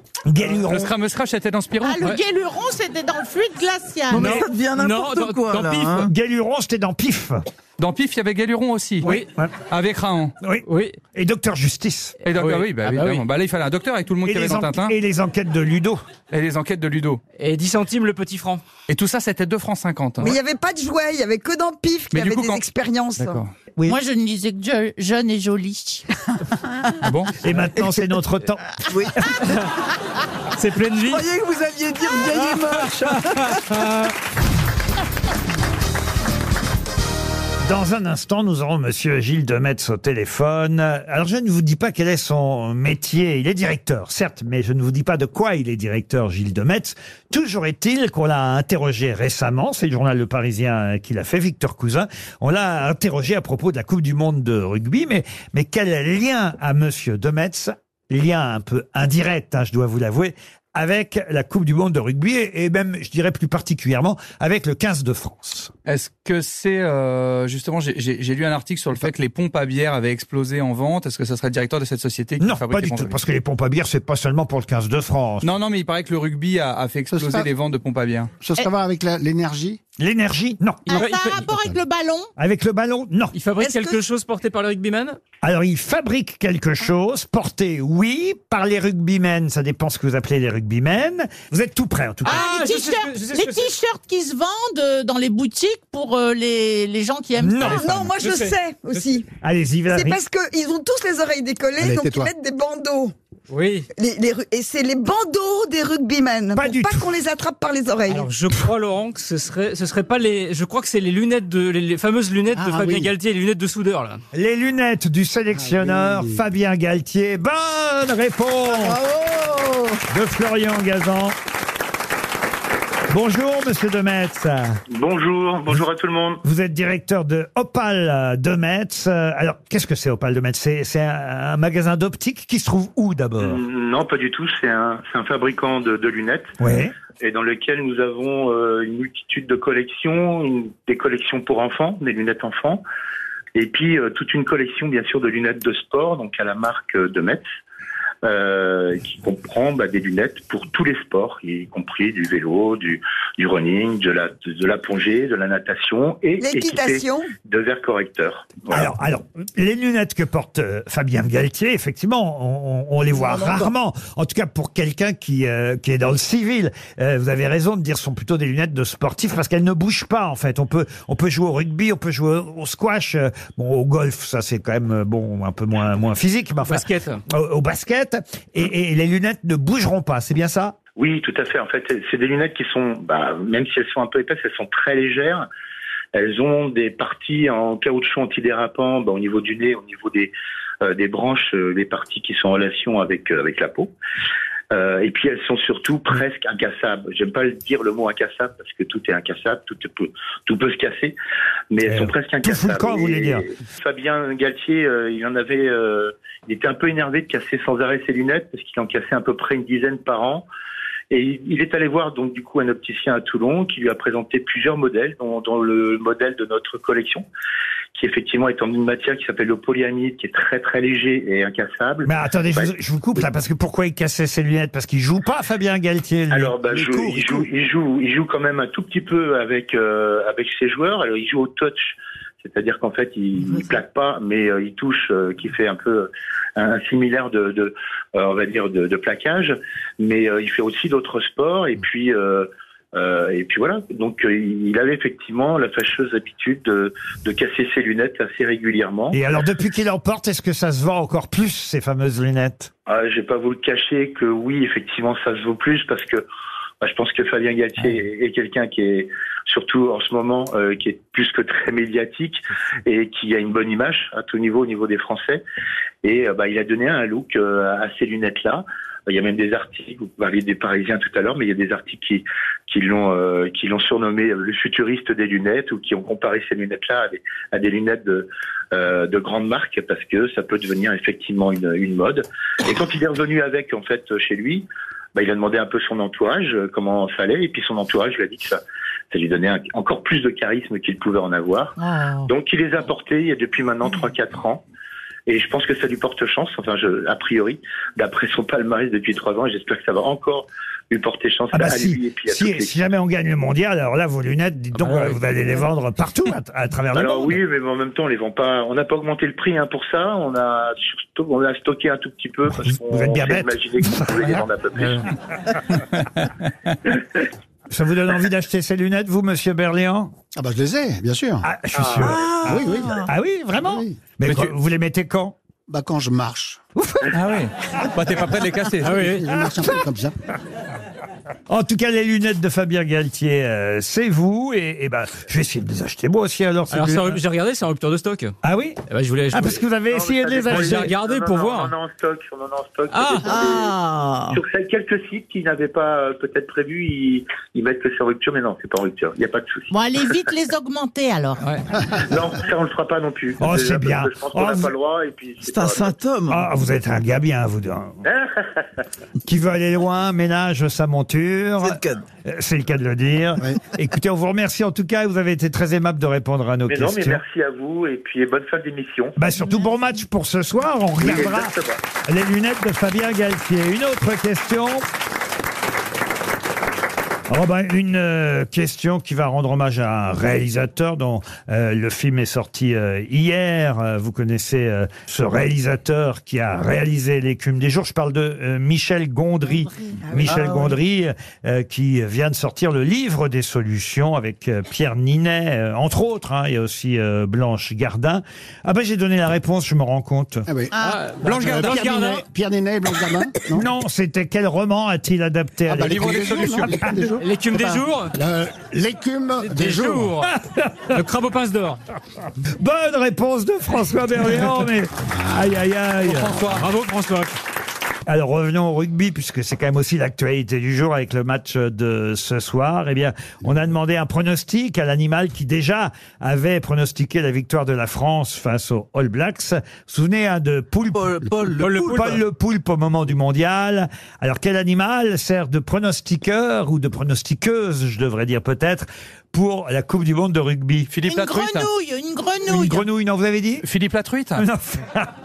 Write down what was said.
Galuron. Le Scrum Scratch était dans Spirou. Ah, le Ouais. guéluron, c'était dans le fluide glacial. Non, mais ça devient Non, dans- n'importe quoi, dans là, Pif. hein. Galuron, c'était dans Pif. Dans Pif, il y avait Galuron aussi. Oui. Ouais. Avec Raon. Oui. Oui. Et Docteur Justice. Et donc, Oui. ah oui, bah, Ah bah oui. évidemment. Bah, là, il fallait un docteur avec tout le monde Et qui avait les, dans enqu- Tintin. et les enquêtes de Ludo. Et les enquêtes de Ludo. Et 10 centimes le petit franc. Et tout ça, c'était 2 francs hein. 50. Mais il n'y avait pas de jouets, il n'y avait que dans Pif qu'il Mais y du avait coup, des quand- expériences. D'accord. Oui. Moi, je ne disais que je- jeune et jolie. Ah bon Et maintenant, c'est notre temps. C'est pleine vie. Vous croyez que vous aviez dire vieille et moche Dans un instant, nous aurons Monsieur Gilles Demetz au téléphone. Alors, je ne vous dis pas quel est son métier. Il est directeur, certes, mais je ne vous dis pas de quoi il est directeur, Gilles Demetz. Toujours est-il qu'on l'a interrogé récemment, c'est le journal Le Parisien qui l'a fait, Victor Cousin. On l'a interrogé à propos de la Coupe du Monde de rugby, mais, mais quel lien a Monsieur Demetz lien un peu indirect, hein, je dois vous l'avouer, avec la Coupe du Monde de rugby et et même, je dirais plus particulièrement, avec le 15 de France. Est-ce que c'est euh, justement j'ai- j'ai j'ai lu un article sur le fait que les pompes à bière avaient explosé en vente. Est-ce que ça serait le directeur de cette société qui Non, fabrique pas les du pompes à tout, bière parce que les pompes à bière, c'est pas seulement pour le 15 de France. Non, non, mais il paraît que le rugby a, a fait exploser sera- les ventes de pompes à bière. Ça Eh, Eh. se voir avec la- l'énergie L'énergie Non. Ah, ça a rapport avec le ballon Avec le ballon, non. Il fabrique quelque chose porté par le rugbyman Alors, il fabrique Ah. quelque chose, porté, oui, par les rugbymen. Ça dépend ce que vous appelez les rugbymen. Vous êtes tout prêt, en tout cas. Ah, les t-shirts, je sais ce les que c'est. t-shirts qui se vendent euh, dans les boutiques pour euh, les, les gens qui aiment Non. ça. Les femmes. Non, moi, je Je sais. sais aussi. Allez-y, C'est Valérie. parce qu'ils ont tous les oreilles décollées, Allez, donc ils tais-toi. mettent des bandeaux. Oui. Les- les ru- et c'est les bandeaux des rugbymen. Pas pour pas qu'on les attrape par les oreilles. Alors je crois Laurent que ce serait ce serait pas les je crois que c'est les lunettes de les, les fameuses lunettes de Ah, Fabien oui. Galtier, les lunettes de soudeur là. Les lunettes du sélectionneur Fabien Galtier. Bonne réponse Ah, de Florian Gazan. Bonjour, monsieur Demetz. Bonjour, bonjour à tout le monde. Vous êtes directeur de Opal euh, Demetz. Euh, Alors, qu'est-ce que c'est Opal Demetz C'est c'est un, un magasin d'optique qui se trouve où Hmm. d'abord Non, pas du tout. C'est un, c'est un fabricant de, de lunettes. Ouais. Et dans lequel nous avons euh, une multitude de collections, une- des collections pour enfants, des lunettes enfants, et puis euh, toute une collection, bien sûr, de lunettes de sport, donc à la marque euh, de Metz, euh, qui comprend bah, des lunettes pour tous les sports, y compris du vélo, du, du running, de la, de la plongée, de la natation et équipées L'équitation. de verres correcteurs. Voilà. Alors, alors, les lunettes que porte euh, Fabien Galtier, effectivement, on, on- on les voit On en entend. rarement. En tout cas, pour quelqu'un qui, euh, qui est dans le civil, Euh, vous avez raison de dire ce sont plutôt des lunettes de sportif parce qu'elles ne bougent pas, en fait. On peut, on peut jouer au rugby, on peut jouer au squash, euh, bon, au golf, ça c'est quand même, euh, bon, un peu moins, moins physique, mais enfin. basket. Au, au basket. Et, et les lunettes ne bougeront pas, c'est bien ça? Oui, tout à fait. En fait, c'est des lunettes qui sont, bah, même si elles sont un peu épaisses, elles sont très légères. Elles ont des parties en caoutchouc antidérapant bah, au niveau du nez, au niveau des, euh, des branches, euh, des parties qui sont en relation avec, euh, avec la peau. Euh, et puis elles sont surtout presque incassables. J'aime pas le dire le mot incassable parce que tout est incassable, tout peut, tout peut se casser, mais elles sont presque Euh, tout fout incassables. le camp, vous voulez Et dire. Fabien Galtier, euh, il en avait, euh, il était un peu énervé de casser sans arrêt ses lunettes parce qu'il en cassait à peu près une dizaine par an. Et il- il est allé voir donc du coup un opticien à Toulon qui lui a présenté plusieurs modèles, dont, dont le modèle de notre collection, qui effectivement est en une matière qui s'appelle le polyamide, qui est très très léger et incassable. Mais attendez, je Bah, vous, je vous coupe là, parce que pourquoi il cassait ses lunettes? Parce qu'il joue pas, Fabien Galtier. lui. alors, bah, joue- il, joue, il, joue, il joue quand même un tout petit peu avec, euh, avec ses joueurs. Alors, il joue au touch, c'est-à-dire qu'en fait, il ne plaque pas, mais euh, il touche, euh, qui fait un peu un, un similaire de, de euh, on va dire, de, de plaquage. Mais euh, il fait aussi d'autres sports. Et puis, euh, euh, et puis voilà. Donc, euh, il avait effectivement la fâcheuse habitude de, de casser ses lunettes assez régulièrement. Et alors, depuis qu'il en porte, est-ce que ça se vend encore plus, ces fameuses lunettes Ah, je vais pas vous le cacher que oui, effectivement, ça se vaut plus parce que bah, je pense que Fabien Galtier est, est quelqu'un qui est surtout en ce moment euh, qui est plus que très médiatique et qui a une bonne image à tout niveau au niveau des Français. Et euh, bah, il a donné un look euh, à ces lunettes-là. Il y a même des articles, vous parliez des Parisiens tout à l'heure, mais il y a des articles qui, qui l'ont euh, qui l'ont surnommé le futuriste des lunettes ou qui ont comparé ces lunettes-là à des, à des lunettes de, euh, de grandes marques parce que ça peut devenir effectivement une, une mode. Et quand il est revenu avec, en fait, chez lui, bah, il a demandé un peu son entourage, euh, comment ça allait, et puis son entourage lui a dit que ça, ça lui donnait un- encore plus de charisme qu'il pouvait en avoir. Donc il les a portés il y a depuis maintenant Mm. 3-4 ans. Et je pense que ça lui porte chance, enfin je, a priori, d'après son palmarès depuis trois ans, et j'espère que ça va encore lui porter chance Ah bah à lui et si, puis à si- toutes les- si jamais on gagne le mondial, alors là, vos lunettes, dites donc, bah euh, oui. vous allez les vendre partout, à, à travers le Alors monde. oui, mais en même temps, on les vend pas. On n'a pas augmenté le prix hein, pour ça. On a sursto- on a stocké un tout petit peu parce qu'on êtes bien s'est bête. imaginé qu'on pouvait les vendre un peu plus. Ça vous donne envie d'acheter ces lunettes, vous, monsieur Berléand Ah bah je les ai, bien sûr. Ah, je suis sûr. Ah, oui, oui. Ah oui, vraiment Mais, quand- vous les mettez quand Bah quand je marche. Ah oui. Bah t'es pas prêt de les casser. Je marche un peu comme ça. En tout cas, les lunettes de Fabien Galtier, euh, c'est vous. Et, et ben, je vais essayer de les acheter moi aussi. Alors, ces Alors, c'est en lunettes. rup- j'ai regardé, c'est en rupture de stock. Ah oui je voulais, Ah, parce que vous avez essayé de les acheter. J'ai regardé pour voir. On en a en stock, on en Oh. a en Euh. stock. Ah. Peut-être sur des- Sur ces quelques sites qui n'avaient pas euh, peut-être prévu, ils, ils mettent que c'est en rupture, mais non, c'est pas en rupture. Il n'y a pas de souci. Bon, allez vite les augmenter alors. Non, ça on le fera pas non plus. Oh, Déjà, c'est parce bien. que Je pense qu'on Oh, n'a vous- pas le droit. Et puis, C'est un symptôme. Ah, vous êtes un gars bien, vous. hein. Qui veut aller loin, ménage sa monture. C'est le cas. C'est le cas de le dire. Écoutez, on vous remercie en tout cas. Vous avez été très aimable de répondre à nos mais non, mais questions. merci à vous et puis bonne fin d'émission. Bah surtout bon match pour ce soir. On Oui, regardera exactement. les lunettes de Fabien Galtier. Une autre question. Oh ben, une euh, question qui va rendre hommage à un réalisateur dont euh, le film est sorti euh, hier. Euh, vous connaissez euh, ce réalisateur qui a réalisé L'écume des jours. Je parle de euh, Michel Gondry. Michel Ah oui. Gondry euh, qui vient de sortir le livre des solutions avec euh, Pierre Ninet, euh, entre autres. hein. il y a aussi euh, Blanche Gardin. Ah ben j'ai donné la réponse, je me rends compte. Ah, Blanche Gardin. Pierre, Blanche Gardin. Ninet, Pierre Ninet et Blanche Gardin. Non, c'était quel roman a-t-il adapté à Ah bah, l'écume l'écume des jours, non L'écume des jours. L'écume des jours Le- L'écume des jours. Le crabe aux pinces d'or. Bonne réponse de François Berléand, mais aïe aïe aïe. François. Bravo François. Alors revenons au rugby puisque c'est quand même aussi l'actualité du jour avec le match de ce soir. Eh bien, on a demandé un pronostic à l'animal qui déjà avait pronostiqué la victoire de la France face aux All Blacks. Vous vous Souvenez hein, de Poulpe, Paul, le Poulpe. Paul le Poulpe au moment du mondial. Alors quel animal sert de pronostiqueur ou de pronostiqueuse, je devrais dire peut-être, pour la Coupe du monde de rugby Philippe hein. Une grenouille, une grenouille. une grenouille, non, vous avez dit Philippe Latruite